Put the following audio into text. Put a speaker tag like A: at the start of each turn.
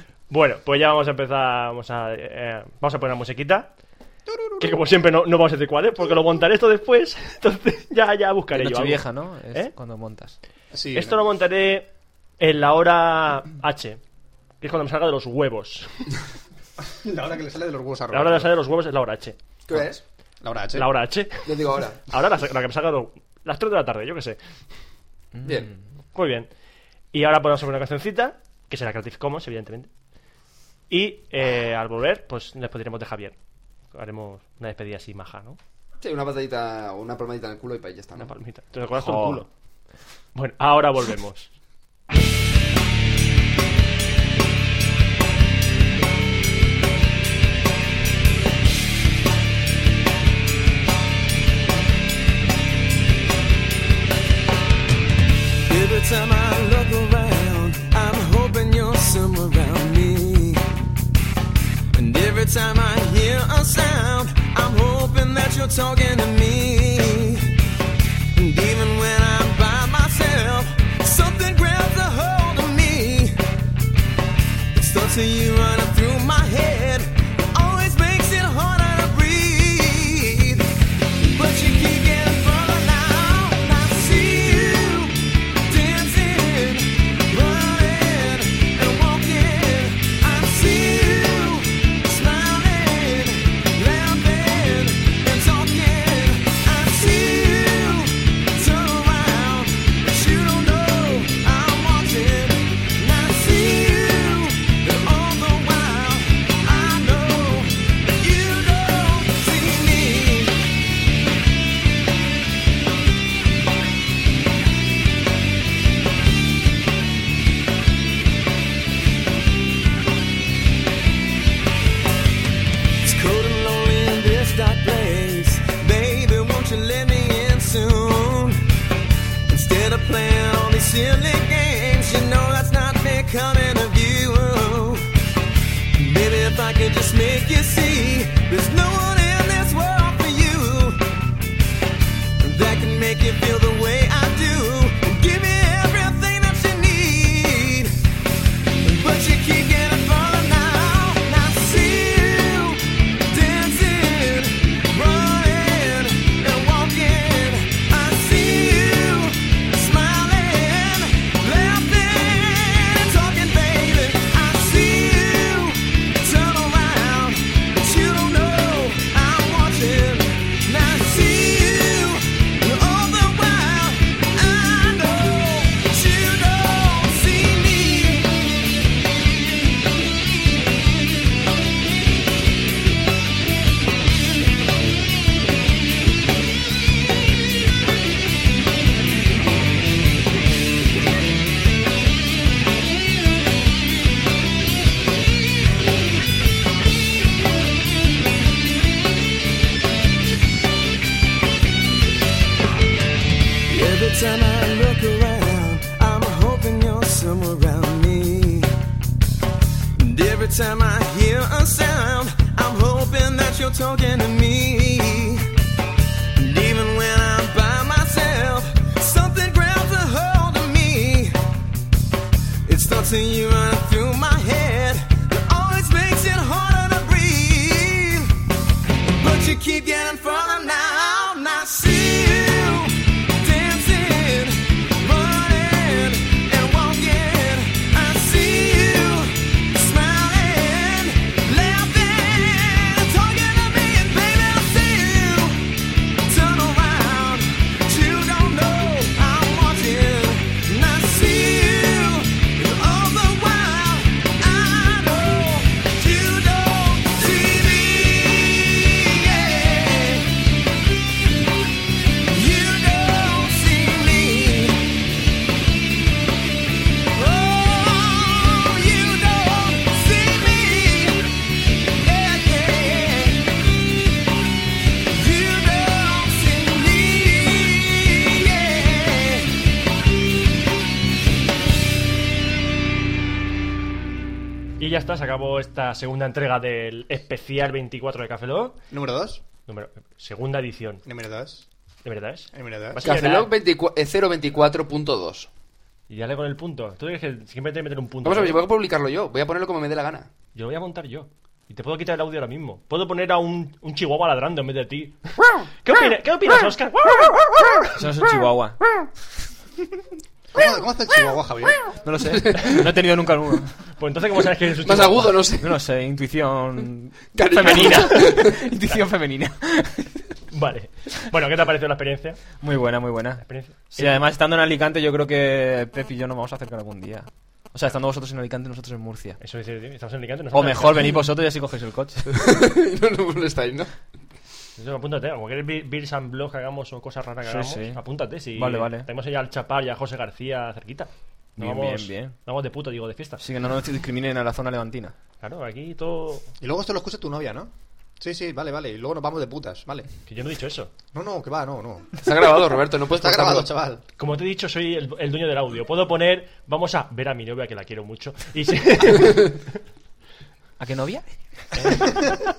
A: bueno, pues ya vamos a empezar. Vamos a, eh, vamos a poner la musiquita. Que como siempre no, no vamos a decir cuál es, porque lo montaré esto después. Entonces ya, ya buscaré yo. algo.
B: vieja, ¿no? Es
A: ¿Eh?
B: cuando montas.
C: Sí,
A: Esto lo montaré en la hora H, que es cuando me salga de los huevos.
C: La hora que le sale de los huevos
A: La
C: a
A: hora de
C: Roberto.
A: salir de los huevos es la hora H.
D: ¿Qué hora es?
C: La hora H.
A: La hora H.
D: Yo digo ahora.
A: Ahora la, la que me salga de los- las 3 de la tarde, yo qué sé.
D: Bien.
A: Muy bien. Y ahora ponemos sobre una cancioncita, que será Creative Commons, evidentemente. Y eh, al volver, pues nos pediremos de Javier. Haremos una despedida así maja, ¿no?
D: Sí, una patadita o una palmadita en el culo y pa- ya está. ¿no?
A: Una palmita. Te recuerdas con el
B: Jo.
A: culo. Bueno, ahora volvemos.
E: Every time I look around, I'm hoping you're somewhere around me. And every time I hear a sound, I'm hoping that you're talking to me. And even when I'm by myself, something grabs a hold of me. It's thoughts of you running through my head. Always makes it harder to breathe. But you keep getting further now. and I see you. Dancing, running, and walking. I see you smiling, laughing, and talking. I see you turn around, but you don't know I'm watching. I see you, and all the while I know that you don't see me. It's cold and lonely in this dark place. Baby, won't you let me in soon? Instead of playing all these silly games, you know that's not becoming of you. Baby, if I could just make you see, there's no one in this world for you that can make you feel the way I do. Give me everything that you need. But you keep getting further now. And I see you dancing, running, and walking. I see you smiling, laughing, and talking, baby. I see you turn around, but you time I look around, I'm hoping you're somewhere around me. And every time I hear a sound, I'm hoping that you're talking to me. And even when I'm by myself, something grabs a hold of me. It's thoughts of you running through my head that always makes it harder to breathe. But you keep getting further now, and I see you dancing, running, and walking. I see you smiling, laughing, talking to me, and baby, I see you turn around. You don't know I'm watching, and I see you all the while. I know you don't see me. Yeah. You don't see me. Oh, you don't see me. Yeah, yeah. You don't see me. Yeah.
A: Y ya está, se acabó esta segunda entrega del especial 24 de Café Lock.
C: Número 2.
A: Número, segunda edición,
C: Número 2.
A: de verdad es.
C: Número 2.
A: Vas a
D: Café
A: llorar.
D: Lock 24 eh, 024.2.
A: Y dale con el punto. Tú tienes que siempre te meter un punto.
D: Vamos a ver, voy a publicarlo yo. Voy a ponerlo como me dé la gana.
A: Yo lo voy a montar yo. Y te puedo quitar el audio ahora mismo. Puedo poner a un, un chihuahua ladrando en vez de ti. ¿Qué, opina- qué opinas, Oscar?
B: Eso no es un chihuahua.
C: ¿Cómo, ¿Cómo hace el Chihuahua, Javier?
B: No lo sé. No he tenido nunca uno.
A: Pues entonces, ¿cómo sabes que eres un
D: Más
A: chihuahua?
D: agudo, no sé.
B: No lo sé. Intuición
D: Cariño.
B: femenina. Intuición femenina.
A: Vale. Bueno, ¿qué te ha parecido la experiencia?
B: Muy buena, muy buena.
A: experiencia.
B: Sí, además estando en Alicante yo creo que Pep y yo nos vamos a acercar algún día. O sea, estando vosotros en Alicante y nosotros en Murcia.
A: Eso dice, estamos en Alicante.
B: O
A: nosotros-
B: mejor, venid vosotros y así cogéis el coche.
D: no nos molestáis, ¿no?
A: Eso, apúntate. Como quieres ver- ver and blog que hagamos o cosas raras que
B: Sí,
A: hagamos,
B: sí.
A: apúntate. Si
B: Vale, vale.
A: Tenemos ahí al Chapar y a José García cerquita. Nos
B: Bien,
A: vamos,
B: bien, bien.
A: Vamos de puto, digo, de fiesta.
B: Así que no nos discriminen a la zona levantina.
A: Claro, aquí todo.
C: Y luego esto lo escucha tu novia, ¿no? Sí, sí, vale, vale. Y luego nos vamos de putas, vale.
A: Que yo no he dicho eso.
C: No, no, que va, no, no.
D: Está grabado, Roberto. No puedes
C: Está grabado,
D: cortarlo.
C: chaval.
A: Como te he dicho, soy el, el dueño del audio. Puedo poner, vamos a ver a mi novia que la quiero mucho. Y si-
B: ¿A qué novia?